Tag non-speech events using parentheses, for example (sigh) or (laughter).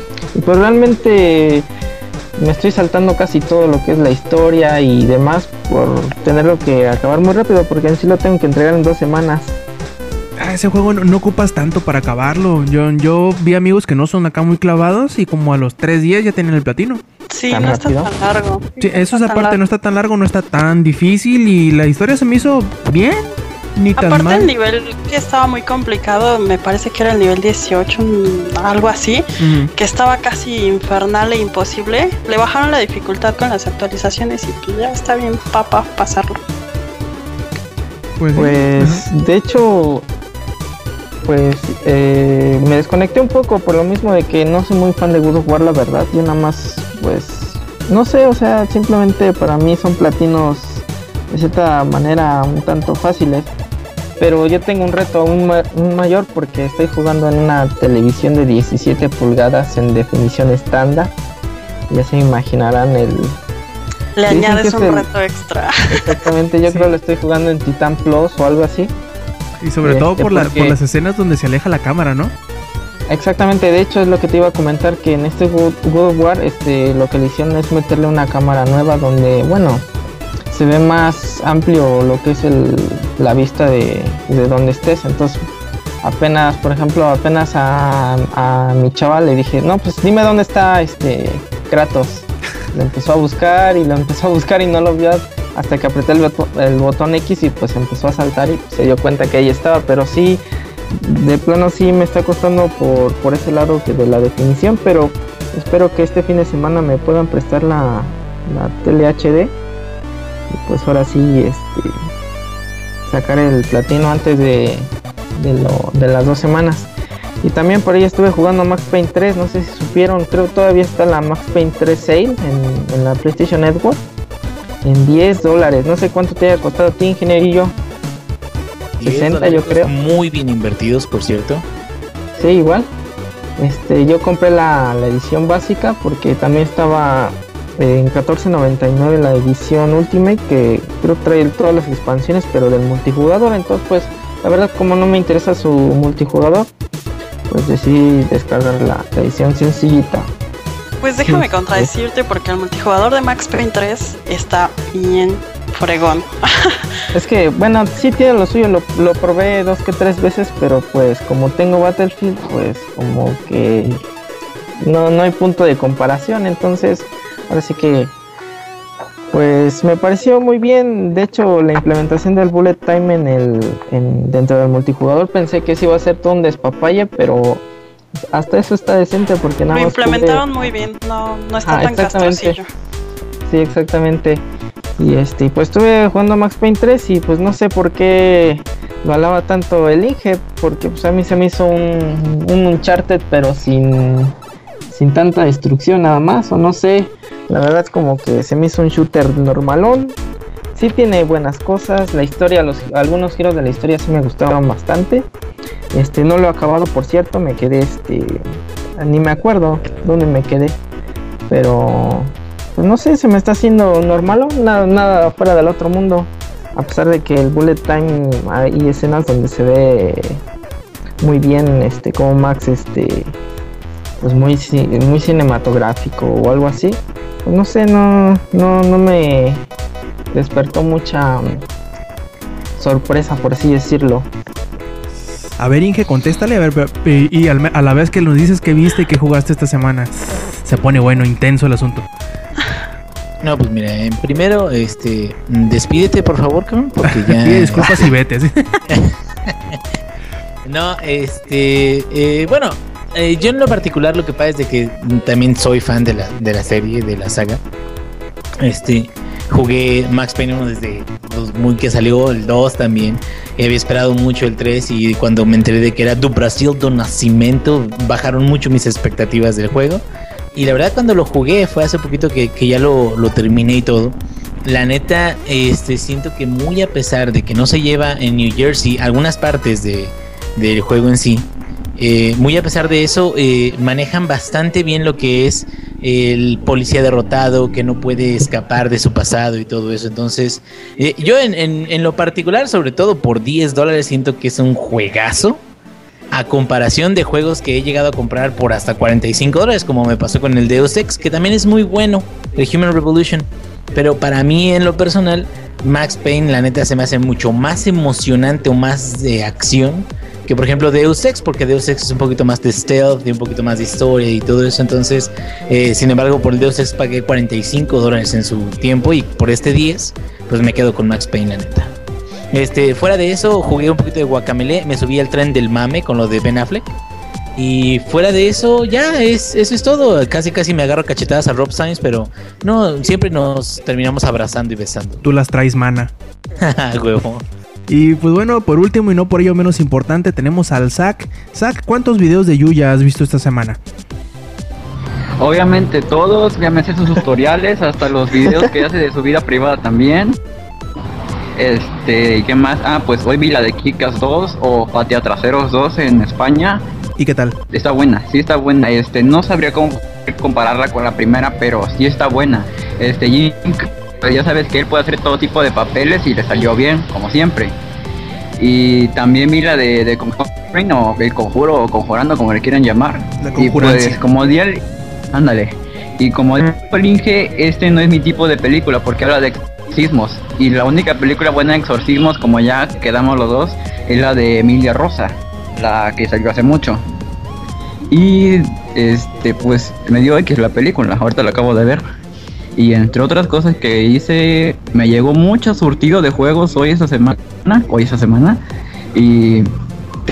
pues realmente me estoy saltando casi todo lo que es la historia y demás por tenerlo que acabar muy rápido porque en sí lo tengo que entregar en dos semanas ah, ese juego no, no ocupas tanto para acabarlo. Yo, yo vi amigos que no son acá muy clavados y como a los tres días ya tienen el platino. Sí, ¿Tan no está tan largo. Sí, eso es aparte, no está tan largo, no está tan difícil y la historia se me hizo bien, ni tan Aparte el mal. nivel que estaba muy complicado, me parece que era el nivel 18, mm, algo así, que estaba casi infernal e imposible. Le bajaron la dificultad con las actualizaciones y ya está bien papa pasarlo. Pues. Pues de hecho, pues eh, me desconecté un poco por lo mismo de que no soy muy fan de God of War, la verdad. Yo nada más, pues, no sé, o sea, simplemente para mí son platinos de cierta manera un tanto fáciles. Pero yo tengo un reto aún ma- aún mayor porque estoy jugando en una televisión de 17 pulgadas en definición estándar. Ya se imaginarán el, Le añades es un el- reto extra. exactamente, yo (laughs) Sí. creo que lo estoy jugando en Titan Plus o algo así. Y sobre todo Este, por, la- porque- por las escenas donde se aleja la cámara, ¿no? Exactamente, de hecho es lo que te iba a comentar que en este God God of War este, lo que le hicieron es meterle una cámara nueva donde, bueno, se ve más amplio lo que es el, la vista de, de donde estés. Entonces, apenas, por ejemplo, apenas a, a mi chaval le dije, no, pues dime dónde está este Kratos. Lo empezó a buscar y lo empezó a buscar y no lo vio hasta que apreté el, botón X y pues empezó a saltar y se dio cuenta que ahí estaba, pero sí de plano sí me está costando por, por ese lado que de la definición, pero espero que este fin de semana me puedan prestar la, la tele HD pues ahora sí este sacar el platino antes de, de, lo- de las dos semanas. Y también por ahí estuve jugando Max Payne 3, no sé si supieron, creo todavía está la Max Payne 3 Sale en, en la PlayStation Network en 10 dólares, no sé cuánto te haya costado a ti ingenierillo. 10 60 yo creo. Muy bien invertidos, por cierto. Sí, igual. Este, yo compré la, la edición básica porque también estaba en 14.99 la edición Ultimate que creo trae todas las expansiones pero del multijugador. Entonces pues la verdad como no me interesa su multijugador pues decidí descargar la, la edición sencillita. Pues déjame Sí. contradecirte porque el multijugador de Max Payne 3 está bien fregón. (laughs) Es que bueno sí tiene lo suyo, lo, lo probé dos que tres veces pero pues como tengo Battlefield pues como que no, no hay punto de comparación entonces ahora sí que pues me pareció muy bien de hecho la implementación del bullet time en el en, dentro del multijugador pensé que sí iba a ser todo un despapalle pero hasta eso está decente porque nada Lo más tuve- implementaron muy bien, no, no está Ah, tan castrosillo. Sí, exactamente. Y este, pues estuve jugando Max Payne 3 y pues no sé por qué lo alaba tanto el Inge, porque pues a mí se me hizo un, un Uncharted pero sin, sin tanta destrucción nada más, o no sé. La verdad como que se me hizo un shooter normalón. Sí tiene buenas cosas, la historia, los, algunos giros de la historia sí me gustaron bastante. Este, no lo he acabado por cierto, me quedé este, ni me acuerdo dónde me quedé, pero pues no sé, se me está haciendo normal, nada, nada fuera del otro mundo. A pesar de que el bullet time hay escenas donde se ve muy bien, este, como Max, este, pues muy, muy cinematográfico o algo así. Pues no sé, no, no, no me despertó mucha mm, sorpresa, por así decirlo. A ver, Inge, contéstale, a ver, y, y al me- a la vez que nos dices que viste y que jugaste esta semana, se pone bueno, intenso el asunto. No, pues mira, en primero, este, despídete por favor, cabrón, porque ya. (laughs) Pide disculpas y vete. (laughs) No, este, eh, bueno, eh, yo en lo particular lo que pasa es de que también soy fan de la, de la serie, de la saga. Este, jugué Max Payne 1 desde muy que salió, el 2 también. Había esperado mucho el 3 y cuando me enteré de que era do Brasil do Nascimento, bajaron mucho mis expectativas del juego. Y la verdad cuando lo jugué fue hace poquito que, que ya lo, lo terminé y todo. La neta, este, siento que muy a pesar de que no se lleva en New Jersey algunas partes de, del juego en sí, eh, muy a pesar de eso, eh, manejan bastante bien lo que es el policía derrotado que no puede escapar de su pasado y todo eso. Entonces, eh, yo en, en- en lo particular, sobre todo por 10 dólares, siento que es un juegazo. A comparación de juegos que he llegado a comprar por hasta 45 dólares, como me pasó con el Deus Ex, que también es muy bueno, el Human Revolution. Pero para mí, en lo personal, Max Payne, la neta, se me hace mucho más emocionante o más de acción que por ejemplo Deus Ex, porque Deus Ex es un poquito más de stealth, de un poquito más de historia y todo eso. Entonces, eh, sin embargo, por el Deus Ex pagué 45 dólares en su tiempo y por este 10, pues me quedo con Max Payne, la neta. Este, fuera de eso, jugué un poquito de Guacamele, me subí al tren del mame con lo de Ben Affleck. Y fuera de eso, ya es, eso es todo. Casi casi me agarro cachetadas a Rob Sainz, pero no, siempre nos terminamos abrazando y besando. Tú las traes, mana. (laughs) Huevo. Y pues bueno, por último y no por ello menos importante, tenemos al Zack. Zack, ¿cuántos videos de Yuya has visto esta semana? Obviamente todos, ya me sé sus tutoriales, hasta los videos que hace de su vida privada también. Este, ¿y qué más? Ah, pues hoy vi la de Kikas 2 o Patea Traseros 2 en España. ¿Y qué tal? Está buena, sí está buena. Este, no sabría cómo compararla con la primera, pero sí está buena. Este, Jim, pues ya sabes que él puede hacer todo tipo de papeles y le salió bien, como siempre. Y también vi la de, de Conjuring o el conjuro o conjurando, como le quieran llamar. La y pues, como día, ándale. Y como Inge, este no es mi tipo de película porque habla de exorcismos. Y la única película buena de exorcismos, como ya quedamos los dos, es la de Emilia Rosa, la que salió hace mucho. Y este, pues me dio X la película, ahorita la acabo de ver. Y entre otras cosas que hice, me llegó mucho surtido de juegos hoy esa semana, hoy esa semana. Y